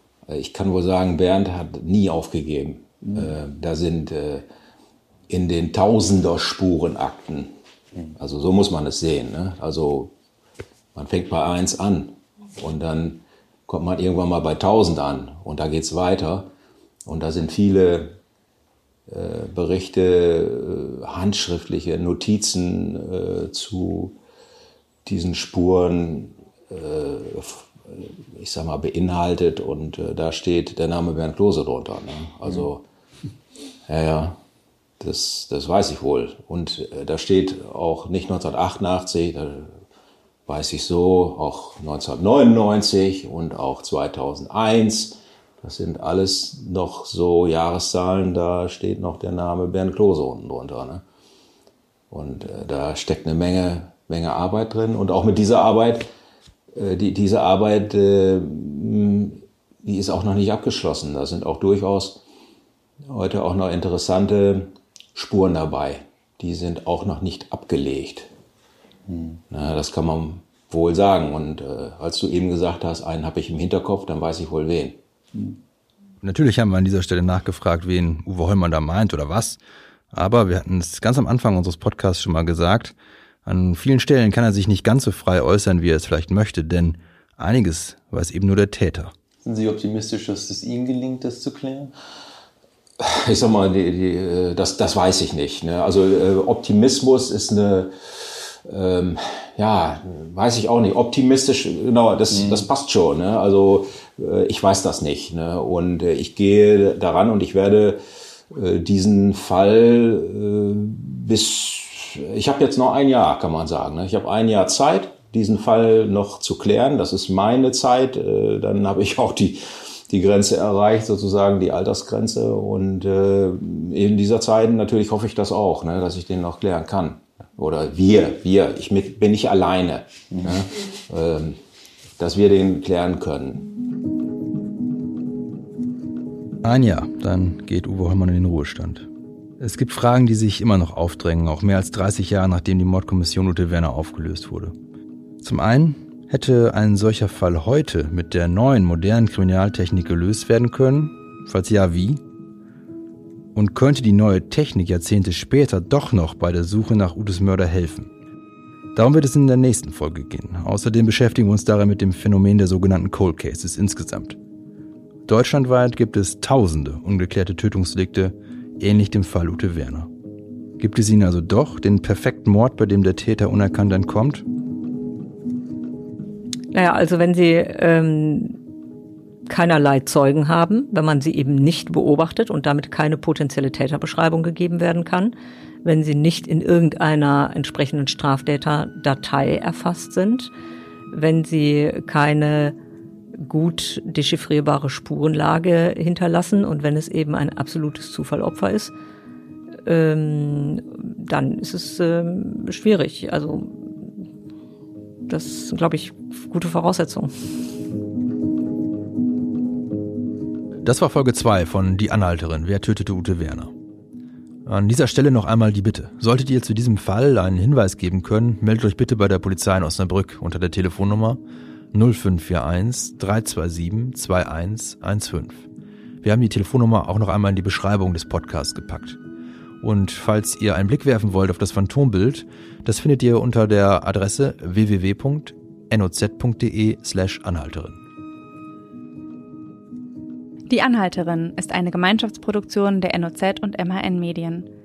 ich kann wohl sagen, Bernd hat nie aufgegeben. Mhm. Äh, da sind äh, in den Tausender Spurenakten, also so muss man es sehen. Ne? Also man fängt bei 1 an und dann kommt man irgendwann mal bei 1000 an und da geht es weiter. Und da sind viele äh, Berichte, äh, handschriftliche Notizen äh, zu diesen Spuren, äh, ich sag mal, beinhaltet und da steht der Name Bernd Klose drunter. Ne? Also, ja, ja, das, das weiß ich wohl. Und da steht auch nicht 1988, da weiß ich so, auch 1999 und auch 2001. Das sind alles noch so Jahreszahlen, da steht noch der Name Bernd Klose unten drunter. Ne? Und äh, da steckt eine Menge, Menge Arbeit drin. Und auch mit dieser Arbeit, äh, die, diese Arbeit, äh, die ist auch noch nicht abgeschlossen. Da sind auch durchaus heute auch noch interessante Spuren dabei. Die sind auch noch nicht abgelegt. Hm. Na, das kann man wohl sagen. Und äh, als du eben gesagt hast, einen habe ich im Hinterkopf, dann weiß ich wohl wen. Natürlich haben wir an dieser Stelle nachgefragt, wen Uwe Hollmann da meint oder was. Aber wir hatten es ganz am Anfang unseres Podcasts schon mal gesagt. An vielen Stellen kann er sich nicht ganz so frei äußern, wie er es vielleicht möchte, denn einiges weiß eben nur der Täter. Sind Sie optimistisch, dass es Ihnen gelingt, das zu klären? Ich sag mal, die, die, das, das weiß ich nicht. Ne? Also äh, Optimismus ist eine, ähm, ja, weiß ich auch nicht. Optimistisch, genau, das, mhm. das passt schon. Ne? Also äh, ich weiß das nicht. Ne? Und äh, ich gehe daran und ich werde äh, diesen Fall äh, bis, ich habe jetzt noch ein Jahr, kann man sagen. Ne? Ich habe ein Jahr Zeit, diesen Fall noch zu klären. Das ist meine Zeit. Äh, dann habe ich auch die die Grenze erreicht, sozusagen die Altersgrenze. Und äh, in dieser Zeit natürlich hoffe ich das auch, ne, dass ich den noch klären kann oder wir, wir, ich mit, bin nicht alleine, mhm. ne? ähm, dass wir den klären können. Ein Jahr, dann geht Uwe Hollmann in den Ruhestand. Es gibt Fragen, die sich immer noch aufdrängen, auch mehr als 30 Jahre nachdem die Mordkommission Ute Werner aufgelöst wurde. Zum einen, hätte ein solcher Fall heute mit der neuen modernen Kriminaltechnik gelöst werden können? Falls ja, wie? Und könnte die neue Technik Jahrzehnte später doch noch bei der Suche nach Utes Mörder helfen? Darum wird es in der nächsten Folge gehen. Außerdem beschäftigen wir uns darin mit dem Phänomen der sogenannten Cold Cases insgesamt. Deutschlandweit gibt es tausende ungeklärte Tötungsdelikte, ähnlich dem Fall Ute Werner. Gibt es ihn also doch, den perfekten Mord, bei dem der Täter unerkannt entkommt? Naja, also wenn Sie ähm, keinerlei Zeugen haben, wenn man sie eben nicht beobachtet und damit keine potenzielle Täterbeschreibung gegeben werden kann, wenn sie nicht in irgendeiner entsprechenden Straftäterdatei erfasst sind, wenn sie keine gut dechiffrierbare Spurenlage hinterlassen und wenn es eben ein absolutes Zufallopfer ist, ähm, dann ist es ähm, schwierig. Also das ist, glaube ich, gute Voraussetzungen. Das war Folge 2 von Die Anhalterin. Wer tötete Ute Werner? An dieser Stelle noch einmal die Bitte. Solltet ihr zu diesem Fall einen Hinweis geben können, meldet euch bitte bei der Polizei in Osnabrück unter der Telefonnummer 0541 327 2115. Wir haben die Telefonnummer auch noch einmal in die Beschreibung des Podcasts gepackt. Und falls ihr einen Blick werfen wollt auf das Phantombild, das findet ihr unter der Adresse www.noz.de slash Anhalterin. Die Anhalterin ist eine Gemeinschaftsproduktion der NOZ und MHN Medien.